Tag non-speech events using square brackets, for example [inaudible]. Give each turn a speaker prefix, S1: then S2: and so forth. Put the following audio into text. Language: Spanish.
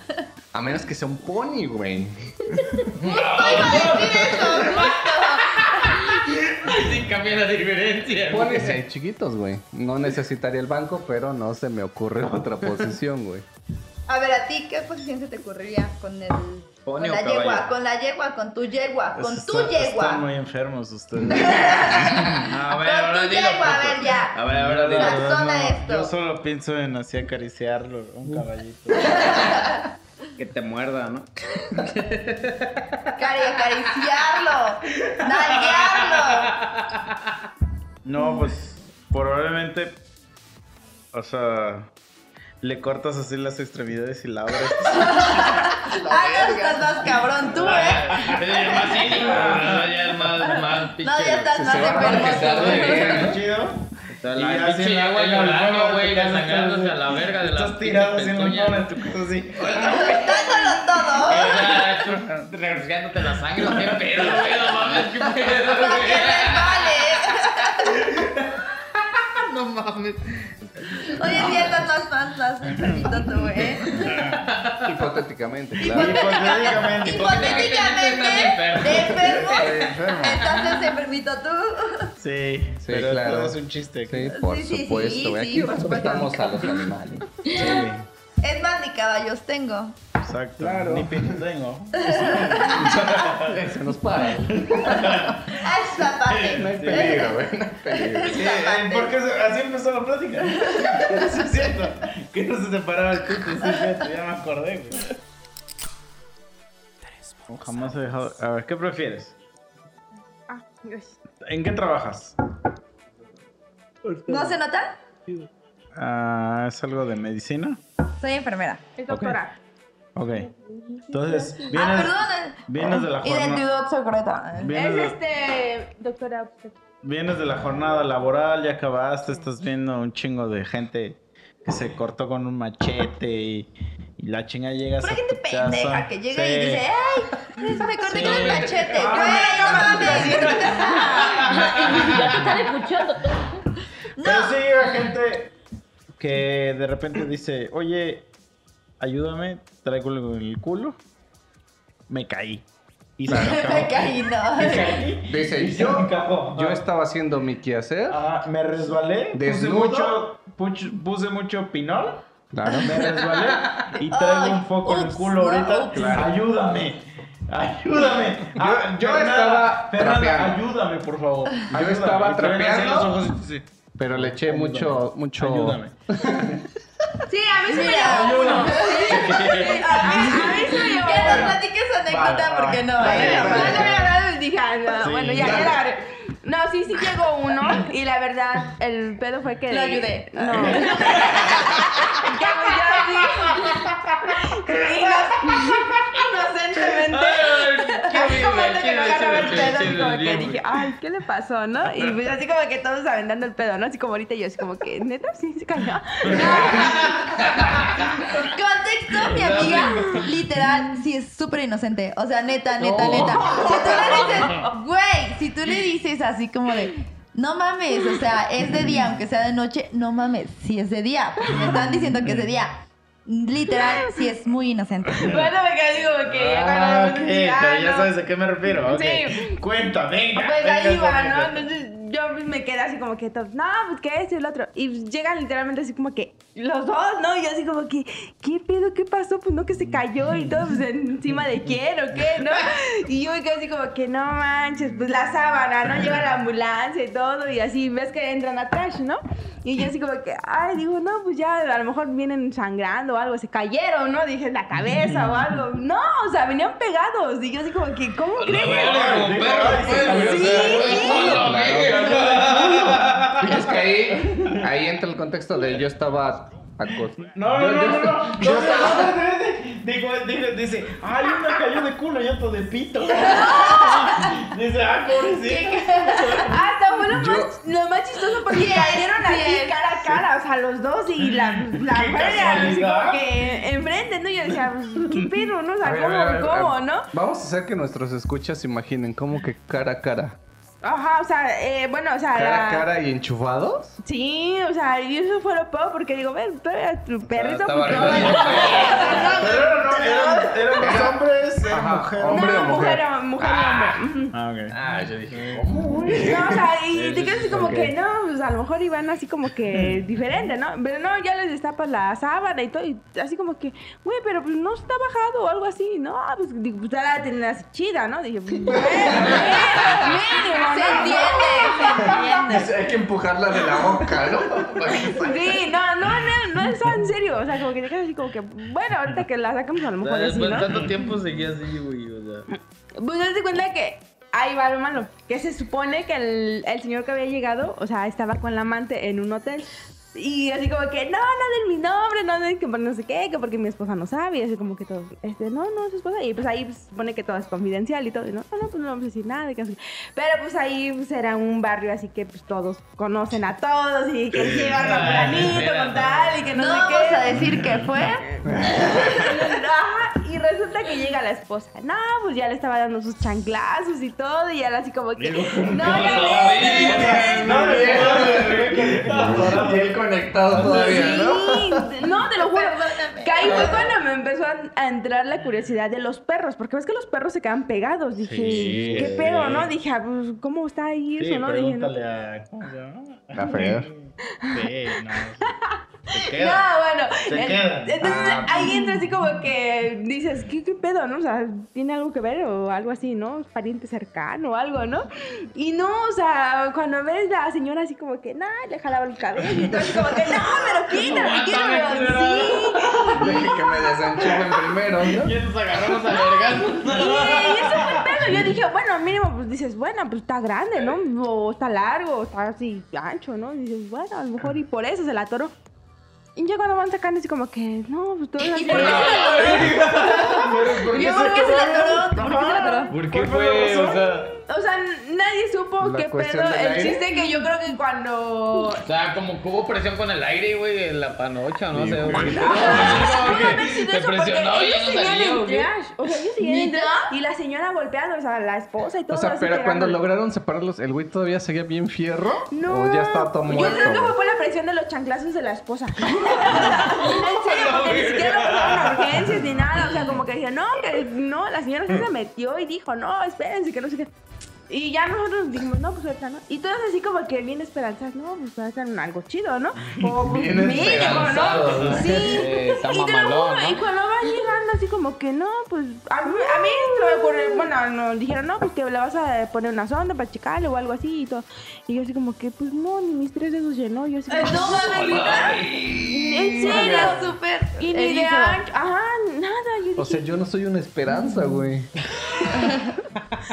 S1: A menos que sea un pony, güey.
S2: Sin cambiar la diferencia.
S1: Pones ahí chiquitos, güey. No necesitaría el banco, pero no se me ocurre otra posición, güey.
S3: A ver, a ti, ¿qué posición se te ocurriría con el... Con
S2: Pony o
S3: la
S2: caballo.
S3: yegua, con la yegua, con tu yegua, con
S4: Están-
S3: tu
S4: Están
S3: yegua.
S4: muy enfermos ustedes.
S2: A ver,
S3: Con
S2: ahora
S3: tu
S2: dilo.
S3: yegua, a
S2: puto.
S3: ver, Ah, ya.
S2: A ver, ahora dilo.
S3: Las- Sazona esto.
S4: Yo solo pienso en así acariciarlo, un caballito.
S2: Que te muerda,
S3: [laughs]
S2: ¿no?
S3: Cari, acariciarlo, nalguearlo.
S4: No, pues probablemente, o sea, le cortas así las extremidades y la
S2: [laughs]
S4: abres.
S3: Ay, Ah, no estás más cabrón tú, ¿eh?
S2: [laughs] Eres el más cínico, ¿verdad? Ya el más, más
S3: No,
S2: pinche.
S3: ya estás más
S2: va a
S3: enfermo.
S2: confesar,
S4: Está chido.
S2: La
S4: Y ya así en
S2: pinche
S4: la-
S2: agua
S4: en la
S2: llorando,
S4: alfombra,
S2: güey, ya
S4: tocando,
S2: sacándose [laughs] a la verga de la
S4: Estás
S2: pinche
S4: tirado así en la
S2: pezuña. [laughs]
S4: alfombra, tú estás así.
S3: Dándolo todo.
S2: Era Regresándote la sangre, qué pedo, güey, no mames, qué pedo,
S3: ¿Para qué
S2: güey.
S3: resbales?
S2: No mames.
S3: Oye, sí, estás más, más, más enfermito tú, ¿eh?
S1: Hipotéticamente,
S4: pues,
S1: claro.
S4: Hipotéticamente.
S3: Hipotéticamente,
S2: Hipotéticamente,
S3: enfermo.
S1: enfermo.
S3: Entonces enfermito tú.
S4: Sí,
S1: Sí,
S4: pero
S1: claro.
S4: todo es un chiste.
S1: Sí,
S4: claro.
S1: por
S3: Sí, sí, sí,
S1: supuesto. güey.
S3: sí,
S1: Aquí
S3: por
S1: respetamos a los animales.
S4: Sí,
S3: Es más, ni caballos tengo.
S4: exacto. Ni pito tengo.
S1: Se nos para.
S3: Ah, Esa parte.
S1: No hay peligro, [laughs] güey. No hay peligro.
S4: Sí, eh, porque se- así empezó la plática. [laughs] Sí, es cierto. Que no se separaba el pito, sí, es cierto, ya me acordé. güey. No, Jamás he dejado. A ver, ¿qué prefieres?
S5: Ah, Dios.
S4: ¿En qué trabajas?
S3: ¿No se nota?
S4: Ah, ¿Es algo de medicina?
S3: Soy enfermera.
S5: Es doctora.
S4: Ok. Entonces, vienes,
S3: Ah, perdón.
S4: vienes de la jornada.
S3: Identidad secreta.
S4: Vienes
S5: Es
S4: de,
S5: este. Doctora.
S4: vienes de la jornada laboral, ya acabaste, estás viendo un chingo de gente que se cortó con un machete y, y la chinga llega
S3: Pura gente pendeja que llega y dice, ¡ay! Me corté con el machete.
S4: Ah,
S3: Güey, no mames.
S6: Ya te están escuchando.
S4: Pero sí llega gente que de repente dice, oye, ayúdame, traigo algo en el culo, me caí. Y se me
S3: [laughs] Me
S4: acabó.
S3: caí, no.
S4: Me caí
S1: Dice,
S4: y se me
S1: yo,
S4: acabó.
S1: yo
S4: Ah.
S1: estaba haciendo mi quehacer.
S4: Ajá, me resbalé, puse
S1: Desnudo.
S4: mucho, puch- puse mucho pinol,
S1: Claro.
S4: me resbalé y traigo
S3: Ay,
S4: un foco en el
S3: ups,
S4: culo
S3: no,
S4: ahorita.
S3: ups.
S4: Claro. Ayúdame, ayúdame.
S1: Yo-
S4: Ah,
S1: yo estaba
S4: Fernanda,
S1: trapeando.
S4: ayúdame, por favor.
S1: Yo
S4: Ayúdame.
S1: estaba
S4: Y te ven así
S1: trapeando.
S4: los ojos y te dice,
S1: Pero le eché mucho, mucho.
S4: Ayúdame.
S5: Sí, a mí se me
S3: Mira,
S5: llevó uno.
S3: uno.
S5: A a mí se me llevó
S3: Que nos
S5: uno.
S3: platiques anécdota
S4: Vale,
S3: porque no,
S4: vale,
S3: eh.
S5: Bueno,
S4: vale.
S5: yo le había hablado y dije, ah, no,
S4: Sí,
S5: bueno, ya, ya
S4: dale.
S5: la agarré. No, sí, sí llegó uno y la verdad, el pedo fue que...
S3: Lo ayudé.
S5: No. [laughs] Que pues yo [laughs] así... Inocentemente. Así como el que no agarraba el pedo, así como que dije, ay, ¿qué le pasó, no? Y pues así como que todos aventando el pedo, ¿no? Así como ahorita yo, así como que, ¿neta? Sí, se
S4: [laughs]
S5: cayó. [laughs]
S3: Contexto, mi amiga, literal, sí es súper inocente. O sea, neta, neta, neta. Si tú le dices, güey, si tú le dices así como de, no mames, o sea, es de día, aunque sea de noche, no mames, si es de día. porque Me están diciendo que es de día. Literal, sí es muy inocente.
S5: Bueno, me quedé así como que... ya
S4: Ah,
S5: cuando-
S4: ok,
S5: dije, ah,
S4: pero ya
S5: no.
S4: sabes a qué me refiero. ok.
S5: Sí.
S4: Cuenta, venga.
S5: Pues
S4: venga,
S5: ahí va,
S4: venga.
S5: ¿no? Entonces yo pues, me quedé así como que, todo, no, pues que esto y el otro. Y pues, llegan literalmente así como que los dos, ¿no? Y yo así como que, ¿qué pedo? ¿Qué pasó? Pues no, que se cayó y todo, pues encima de quién o
S4: [laughs]
S5: qué, ¿no? Y yo me quedé así como que, no manches, pues la sábana, ¿no? Llega la ambulancia y todo, y así ves que entran atrás, ¿no? Y yo así como que, ay, digo, no, pues ya a lo mejor vienen sangrando o algo, se cayeron, ¿no? Dije, la cabeza o algo. No, o sea, venían pegados. Y yo así como que, ¿cómo crees?
S2: Como perro, pues, o sea,
S1: Y es que ahí, ahí entra el contexto de yo estaba acostado.
S4: No, no, no, no, no. No, no, no, no, no, no. Digo, digo, dice, ay, una cayó de culo y otro de pito. Dice, ah, pobrecito.
S5: Hasta fue lo,
S1: Yo-
S5: más, lo más chistoso porque cayeron así cara a cara, o sea, los dos y la,
S1: [laughs]
S5: la
S4: Qué
S5: mujer era así
S4: casualidad.
S5: como que enfrente, ¿no? Yo decía, pues,
S1: [laughs]
S5: ¿qué pedo, no? O
S1: A
S5: sea,
S1: ver, a ver, a ver,
S5: ¿cómo,
S1: a
S5: cómo,
S1: ver.
S5: no?
S1: Vamos a hacer que nuestros escuchas se imaginen como que cara a cara.
S5: Ajá, o sea, eh, bueno, o sea,
S1: Cara
S5: la-
S1: a cara y enchufados.
S5: Sí, o sea, y eso fue lo peor porque digo, ver, todavía tu perrito.
S2: estaba
S5: pues, [laughs]
S2: arriba.
S4: Pero era, no, eran, eran los hombres, eran
S1: Ajá,
S4: mujeres.
S1: hombre
S5: no,
S1: o mujer.
S5: mujer, mujer y hombre. ujú.
S4: Ah, ok.
S2: Ah, yo dije, ¿cómo?
S5: No, o sea, y te quedas así como
S2: Ok. Mm.
S5: que no, pues a lo mejor iban así como que diferente, ¿no? Pero no, ya les destapas la sábana y todo, y así como que, güey, pero pues no está bajado o algo así, ¿no? Pues digo, pues ya la tenías chida, ¿no? Dije,
S2: [laughs]
S5: pues, bueno, mínimo,
S3: Se
S5: [laughs] ¿no?
S3: entiende, se entiende.
S1: Dice, Hay que empujarla de la boca, ¿no? Para que salga.
S5: Sí, no, no, no, no es en serio, o sea, como que te quedas así como que, bueno, ahorita que la sacamos a lo mejor así,
S2: Después de
S5: ¿no?
S2: tanto tiempo seguía así, güey, o sea.
S5: Pues das de cuenta que ahí va lo malo. Que se supone que el, el señor que había llegado, o sea, estaba con la amante en un hotel. Y así como que, no, no den mi nombre, no den que por no sé qué, que porque mi esposa no sabe. Y así como que todo, este, no, no, su esposa. Y pues ahí pues, pone que todo es confidencial y todo. Y no, no, no, pues no vamos a decir nada. y que no sé qué. Pero pues ahí pues, era un barrio así que pues todos conocen a todos y que llevan a planito con tal y que no,
S3: No
S5: sé qué.
S3: vamos a decir que fue.
S5: Ajá, y resulta que llega la esposa. No, pues ya le estaba dando sus chanclazos y todo. Y él así como que. No, ya ves.
S2: No,
S1: Ahora bien conectado todavía, ¿no?
S5: Sí, no, te lo juro. Que ahí fue cuando me empezó a, a entrar la curiosidad de los perros. Porque ves que los perros se quedan pegados. Dije,
S2: Sí.
S5: ¿qué pedo, no? Dije, ah, pues, ¿cómo está ahí eso,
S4: Sí,
S5: no? Dije, no.
S4: pregúntale
S3: Pues,
S4: a. ¿Cómo se llama?
S1: A Fer.
S4: [laughs] Sí, no. Se
S5: No,
S4: queda.
S5: bueno.
S4: Se
S5: en-
S4: queda.
S5: Entonces
S4: Ah.
S5: ahí entra así como que dices, ¿qué, ¿qué pedo, no? O sea, ¿tiene algo que ver o algo así, no? Pariente cercano o algo, ¿no? Y no, o sea, cuando ves la señora así como que, no, le jalaba el cabello y todo así como que, no, pero quítame,
S2: Mátame,
S5: quítame, sí.
S1: Deje que me desenchufen primero, ¿no?
S2: Y nos agarramos a vergas.
S5: Y, y eso fue el pedo. Yo dije, bueno, mínimo, pues dices, bueno, pues está grande, ¿no? O está largo, o está así ancho, ¿no? Y dices, bueno, a lo mejor y por eso se la atoró. Y ya cuando van sacando, así como que, no, pues todo es así.
S3: Yo por qué se le atoró. ¿Por qué se le atoró?
S2: ¿Por qué fue? O sea,
S5: O sea, n- nadie supo
S1: La
S5: qué
S1: cuestión
S5: pedo.
S1: del
S5: El
S1: aire.
S5: chiste que yo creo que cuando.
S2: o sea, como que hubo presión con el aire, güey, en la panocha, no sé. güey.
S5: No, no, no,
S2: Te
S5: eso, porque
S2: presionó y
S5: ellos
S2: ya no
S5: seguían
S2: salió.
S5: en
S2: ¿o qué?
S5: trash. O sea, ellos seguían en
S3: ¿Neta?
S5: trash. Y la señora golpeando, o sea, la esposa y todo.
S1: O sea,
S5: así
S1: pero cuando
S5: pegando.
S1: lograron separarlos, ¿el güey todavía seguía bien fierro?
S5: No,
S1: ¿O ya estaba todo muerto?
S5: Yo creo que
S1: güey?
S5: fue por la presión de los chanclazos de la esposa. [laughs] en serio, porque ni siquiera lo pasaron a urgencias ni nada. O sea, como que dije, no, que no, la señora sí se metió y dijo, no, espérense, que no sé qué. Y ya nosotros dijimos, no, pues ahorita no. Y todos así como que bien esperanzas, no, pues va a ser algo chido, ¿no? O pues
S1: Bien
S5: mínimo,
S2: esperanzados,
S5: ¿no?
S2: ¿no?
S5: Sí.
S2: Eh, está
S5: y te lo
S2: mamalón,
S5: juro,
S2: ¿no?
S5: y cuando vas llegando así como que no, pues a mí, a mí se me ocurrió, bueno, nos dijeron, no, pues que le vas a poner una sonda para checarle o algo así y todo. Y yo así como que, pues no, ni mis tres dedos llenó. Yo así como,
S3: Ay, No mames, mira.
S5: en serio,
S3: Era súper.
S5: y ni de
S3: erizo.
S5: ancho, ajá, nada. Yo dije,
S1: O sea, yo no soy una esperanza, güey.